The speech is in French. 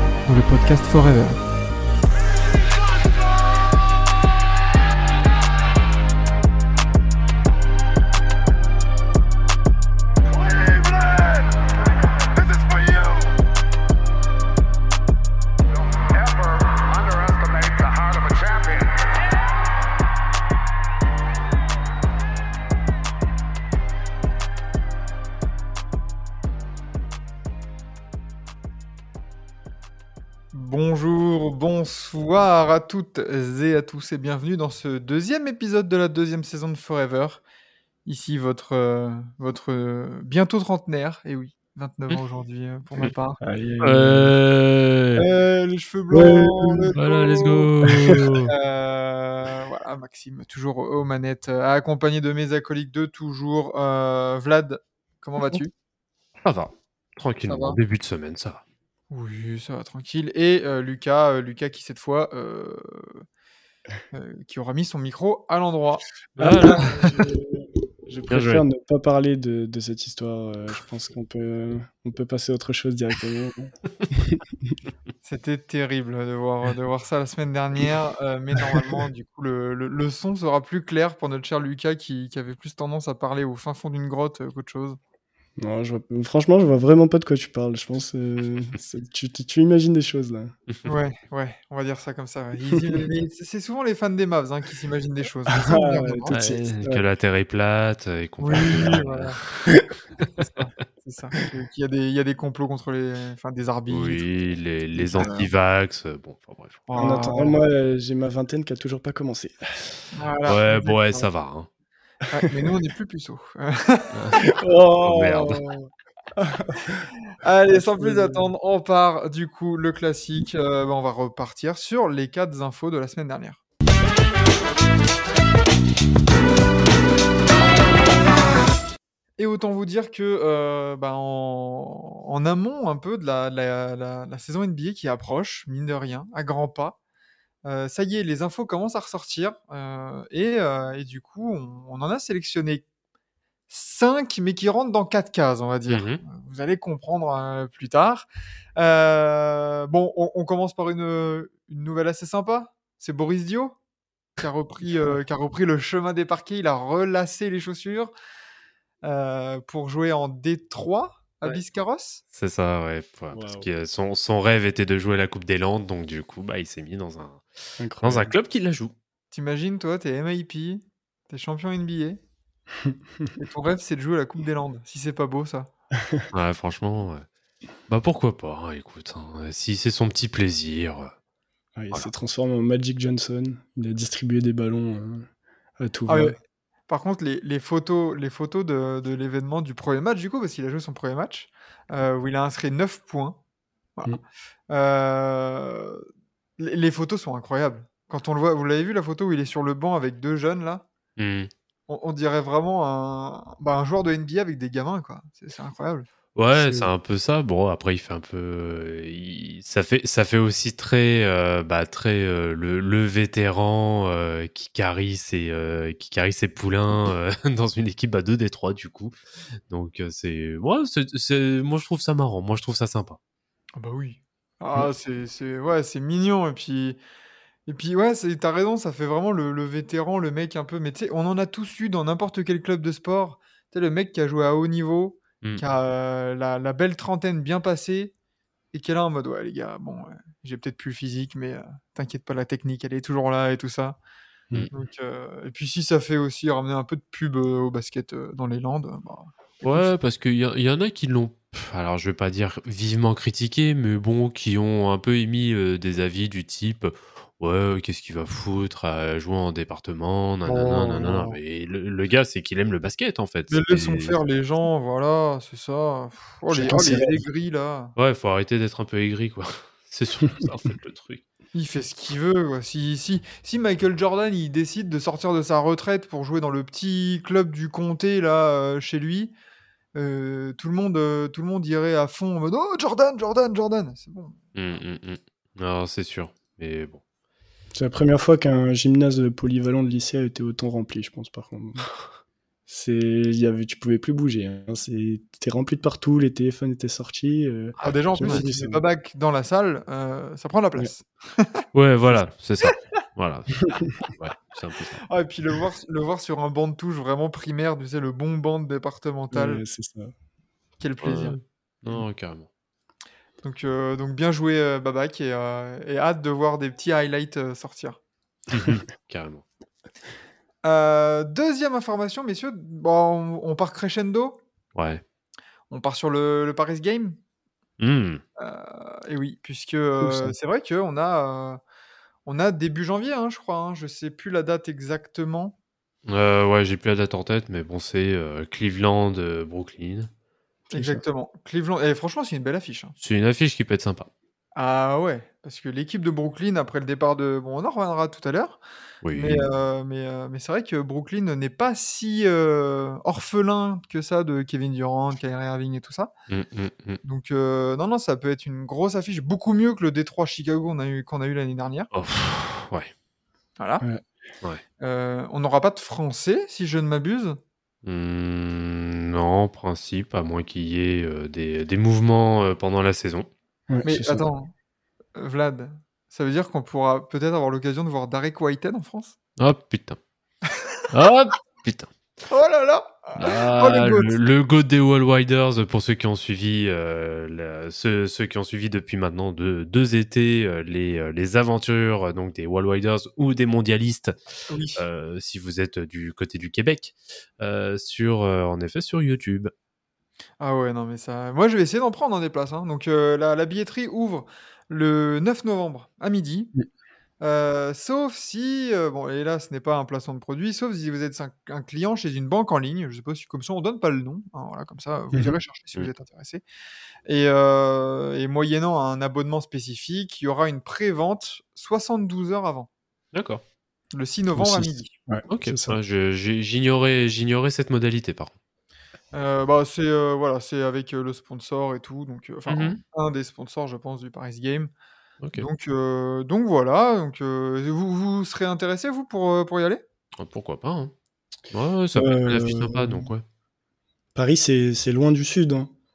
dans le podcast Forever. Toutes et à tous et bienvenue dans ce deuxième épisode de la deuxième saison de Forever. Ici votre, euh, votre euh, bientôt trentenaire, et oui, 29 ans aujourd'hui euh, pour ma part. Allez, Euh, Euh, les cheveux blancs, Ouais, let's voilà, let's go. Euh, voilà, Maxime, toujours aux manettes, accompagné de mes acolytes de toujours. Euh, Vlad, comment vas-tu? Ça va. Tranquillement. Ça va? Début de semaine, ça va. Oui, ça va tranquille. Et euh, Lucas, euh, Lucas qui cette fois, euh, euh, qui aura mis son micro à l'endroit. Voilà. Je préfère ne pas parler de, de cette histoire. euh, je pense qu'on peut, on peut passer à autre chose directement. C'était terrible de voir, de voir ça la semaine dernière, euh, mais normalement, du coup, le, le- le son sera plus clair pour notre cher Lucas qui, qui avait plus tendance à parler au fin fond d'une grotte euh, qu'autre chose. Non, je vois- franchement, je vois vraiment pas de quoi tu parles. Je pense euh, tu, tu, tu imagines des choses là. Ouais, ouais, on va dire ça comme ça. ouais. C'est souvent les fans des Mavs hein, qui s'imaginent des choses. Ah, reviendra. tout de Ouais, suite, que ouais. la Terre est plate euh, et Oui, compagnie. voilà. C'est ça, y a des, il y a des complots contre les, enfin, des arbitres. Oui, les, anti-vax. euh, Bon, enfin bref. En attendant, moi, euh, j'ai ma vingtaine qui a toujours pas commencé. Voilà, ouais, bon, ouais, ça va. hein. Ouais, mais nous, on n'est plus puceaux. Oh, merde. Allez, sans plus attendre, on part du coup le classique. Euh, bah, on va repartir sur les quatre infos de la semaine dernière. Et autant vous dire que euh, bah, en, en amont un peu de la, de la- la- la saison NBA qui approche, mine de rien, à grands pas, euh, ça y est, les infos commencent à ressortir. euh, et, euh, et du coup, on, on en a sélectionné 5, mais qui rentrent dans 4 cases, on va dire. Mhm. Vous allez comprendre euh, plus tard. Euh, bon, on, on commence par une, une nouvelle assez sympa. C'est Boris Dio qui a, repris, euh, qui a repris le chemin des parquets. Il a relacé les chaussures euh, pour jouer en D3 à Ouais. Biscarros. C'est ça, ouais. ouais, Parce Waouh. que son, son rêve était de jouer la Coupe des Landes, donc du coup, bah, il s'est mis dans un, dans un club qui la joue. T'imagines, toi, t'es MIP, t'es champion NBA. et ton rêve, c'est de jouer à la Coupe des Landes. Si c'est pas beau, ça. Ouais, franchement, ouais. bah pourquoi pas, hein, écoute. hein, si c'est son petit plaisir. Ouais, il Voilà. s'est transformé en Magic Johnson. Il a distribué des ballons euh, à tout Ah va. ouais. Par contre, les, les photos, les photos de, de l'événement du premier match, du coup, parce qu'il a joué son premier match, euh, où il a inscrit 9 points. Voilà. Mm. Euh, les, photos sont incroyables. Quand on le voit, vous l'avez vu la photo où il est sur le banc avec deux jeunes là? Hmm. on, on dirait vraiment un, bah, un joueur de NBA avec des gamins, quoi. C'est incroyable. Ouais, C'est- un peu ça. Bon, après, il fait un peu. euh, il- Ça, fait, ça fait aussi très, euh, bah, très euh, le, le vétéran euh, qui, carry ses, qui ses poulains dans une équipe à 2 des 3 du coup. Donc, c'est. Ouais, c'est- moi, je trouve ça marrant. Moi, je trouve ça sympa. Ah bah oui. Ah, c'est c'est- ouais, c'est mignon. Et puis, et puis ouais, c'est- t'as raison, ça fait vraiment le, le vétéran, le mec un peu. Mais tu sais, on en a tous eu dans n'importe quel club de sport. Tu sais, le mec qui a joué à haut niveau, Mm. qui a euh, la, la belle trentaine bien passée, et qui est là en mode, ouais, les gars, bon, ouais, j'ai peut-être plus le physique, mais euh, t'inquiète pas, la technique, elle est toujours là et tout ça. Mm. Donc, euh, et puis si ça fait aussi ramener un peu de pub euh, au basket euh, dans les Landes, bah, Ouais, parce qu'il y, y en a qui l'ont, alors je vais pas dire vivement critiqué, mais bon, qui ont un peu émis euh, des avis du type Ouais, qu'est-ce qu'il va foutre à jouer en département nanana, Oh. nanana. Mais le, le gars, c'est qu'il aime le basket en fait. mais laissons faire les gens, voilà, c'est ça. Oh, les, oh, les aigris là. Ouais, faut arrêter d'être un peu aigri quoi. C'est surtout ça en fait le truc. Il fait ce qu'il veut. quoi. Si, si, si Michael Jordan il décide de sortir de sa retraite pour jouer dans le petit club du comté là euh, chez lui, euh, tout, le monde, euh, tout le monde irait à fond en mode Oh Jordan, Jordan, Jordan. C'est bon. Hum, hum. Non, c'est sûr. Mais bon. C'est la première fois qu'un gymnase polyvalent de lycée a été autant rempli, je pense, par contre. Y avait, tu pouvais plus bouger. Hein. C'est, t'es rempli de partout, les téléphones étaient sortis. euh, Ah, déjà, en plus, pas si tu ça. mets Babac dans la salle, euh, ça prend la place. Ouais, voilà, c'est ça. Voilà. Ouais, c'est un peu ça. Ah, et puis le voir, le voir sur un banc de touche vraiment primaire, tu sais, le bon banc départemental, c'est ça. quel plaisir. Ouais. Non, carrément. Donc, euh, donc bien joué euh, Babac et, euh, et hâte de voir des petits highlights euh, sortir. carrément. Euh, deuxième information, messieurs, bon, on, on part crescendo, Ouais. on part sur le, le Paris Game. Hmm. Euh, et oui, puisque euh, c'est vrai qu'on a, euh, on a début janvier, hein, je crois. hein, je sais plus la date exactement. Euh, ouais, j'ai plus la date en tête, mais bon, c'est euh, Cleveland, euh, Brooklyn. Exactement. Cleveland. Et franchement, c'est une belle affiche. hein. C'est une affiche qui peut être sympa. Ah ouais, parce que l'équipe de Brooklyn, après le départ de... Bon, on en reviendra tout à l'heure, Oui. mais, euh, mais, euh, mais c'est vrai que Brooklyn n'est pas si euh, orphelin que ça de Kevin Durant, Kyrie Irving et tout ça. Hmm, hmm, hmm. Donc euh, non, non, ça peut être une grosse affiche, beaucoup mieux que le Détroit Chicago qu'on a eu, qu'on a eu l'année dernière. Oh, pff, ouais. Voilà. Ouais. Euh, on n'aura pas de français, si je ne m'abuse. Non, en principe, à moins qu'il y ait euh, des, des mouvements euh, pendant la saison. Ouais, Mais attends, Vlad, ça veut dire qu'on pourra peut-être avoir l'occasion de voir Darek Whitehead en France? Oh putain. Oh putain. Oh là là Ah, le goat. le, le goat des Wall Widers, pour ceux qui ont suivi, euh, la- ceux, ceux qui ont suivi depuis maintenant deux, deux étés euh, les, euh, les aventures donc des Wall Widers ou des mondialistes, Oui. euh, si vous êtes du côté du Québec, sur en effet sur YouTube. Ah ouais, non, mais ça. Moi, je vais essayer d'en prendre hein, des places. hein. Donc, la, la billetterie ouvre le 9 novembre à midi. Oui. Euh, sauf si, euh, bon, et là, ce n'est pas un placement de produit, sauf si vous êtes un, un client chez une banque en ligne. Je sais pas si, comme ça, on donne pas le nom. hein, voilà, comme ça, vous Mhm. irez chercher si vous êtes intéressé. Et, euh, et moyennant un abonnement spécifique, il y aura une pré-vente 72 heures avant, D'accord. le 6 novembre à midi. Ouais, Ok. Ah, J'ignorais, j'ignorais cette modalité par contre. Euh, bah, c'est euh, voilà, c'est avec euh, le sponsor et tout, donc euh, Mhm. un des sponsors, je pense, du Paris Game. Donc, euh, donc voilà. Donc, euh, vous, vous serez intéressé vous pour, pour y aller? Ah, Pourquoi pas hein. Ouais, ça peut être une affiche Euh, sympa, donc ouais. Paris, c'est c'est loin du sud. hein.